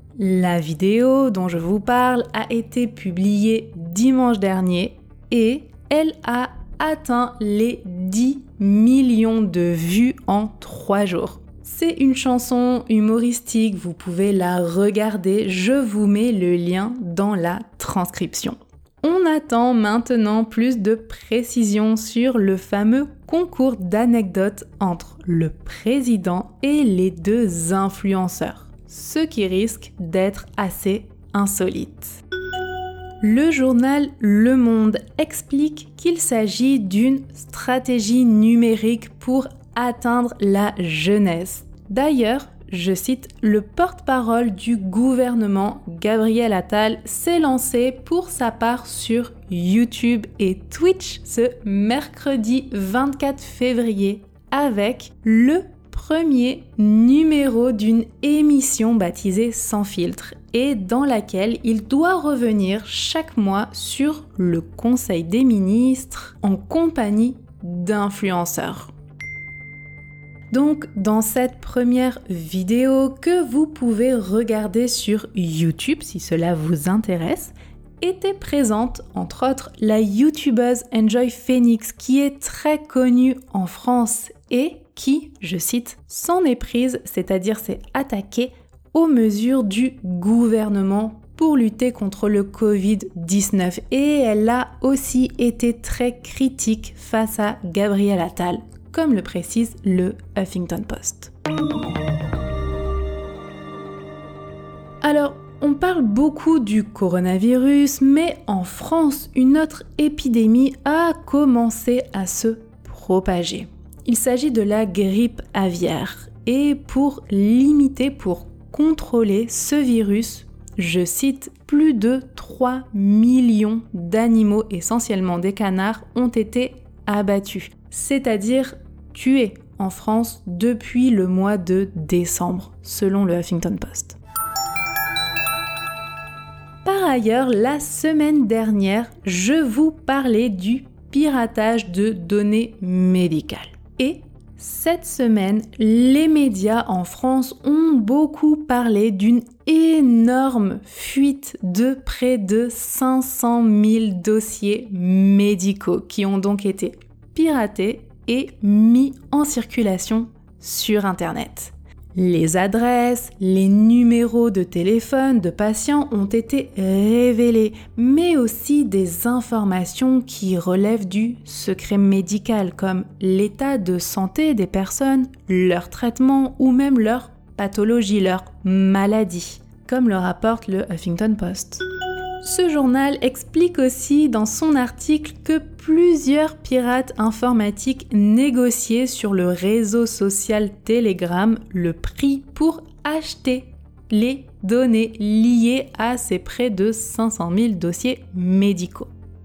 La vidéo dont je vous parle a été publiée dimanche dernier et elle a atteint les 10 millions de vues en 3 jours. C'est une chanson humoristique, vous pouvez la regarder, je vous mets le lien dans la transcription. On attend maintenant plus de précisions sur le fameux concours d'anecdotes entre le président et les deux influenceurs, ce qui risque d'être assez insolite. Le journal Le Monde explique qu'il s'agit d'une stratégie numérique pour atteindre la jeunesse. D'ailleurs, je cite, le porte-parole du gouvernement, Gabriel Attal, s'est lancé pour sa part sur YouTube et Twitch ce mercredi 24 février avec le premier numéro d'une émission baptisée Sans filtre et dans laquelle il doit revenir chaque mois sur le Conseil des ministres en compagnie d'influenceurs. Donc dans cette première vidéo que vous pouvez regarder sur YouTube si cela vous intéresse, était présente entre autres la youtubeuse Enjoy Phoenix qui est très connue en France et qui, je cite, s'en est prise, c'est-à-dire s'est attaquée aux mesures du gouvernement pour lutter contre le Covid-19 et elle a aussi été très critique face à Gabriel Attal, comme le précise le Huffington Post. Alors, on parle beaucoup du coronavirus, mais en France, une autre épidémie a commencé à se propager. Il s'agit de la grippe aviaire. Et pour limiter, pour contrôler ce virus, je cite, plus de 3 millions d'animaux, essentiellement des canards, ont été abattus c'est-à-dire tués en France depuis le mois de décembre, selon le Huffington Post. Par ailleurs, la semaine dernière, je vous parlais du piratage de données médicales. Et cette semaine, les médias en France ont beaucoup parlé d'une énorme fuite de près de 500 000 dossiers médicaux qui ont donc été piraté et mis en circulation sur Internet. Les adresses, les numéros de téléphone de patients ont été révélés, mais aussi des informations qui relèvent du secret médical comme l'état de santé des personnes, leur traitement ou même leur pathologie, leur maladie, comme le rapporte le Huffington Post. Ce journal explique aussi dans son article que plusieurs pirates informatiques négociaient sur le réseau social Telegram le prix pour acheter les données liées à ces près de 500 000 dossiers médicaux.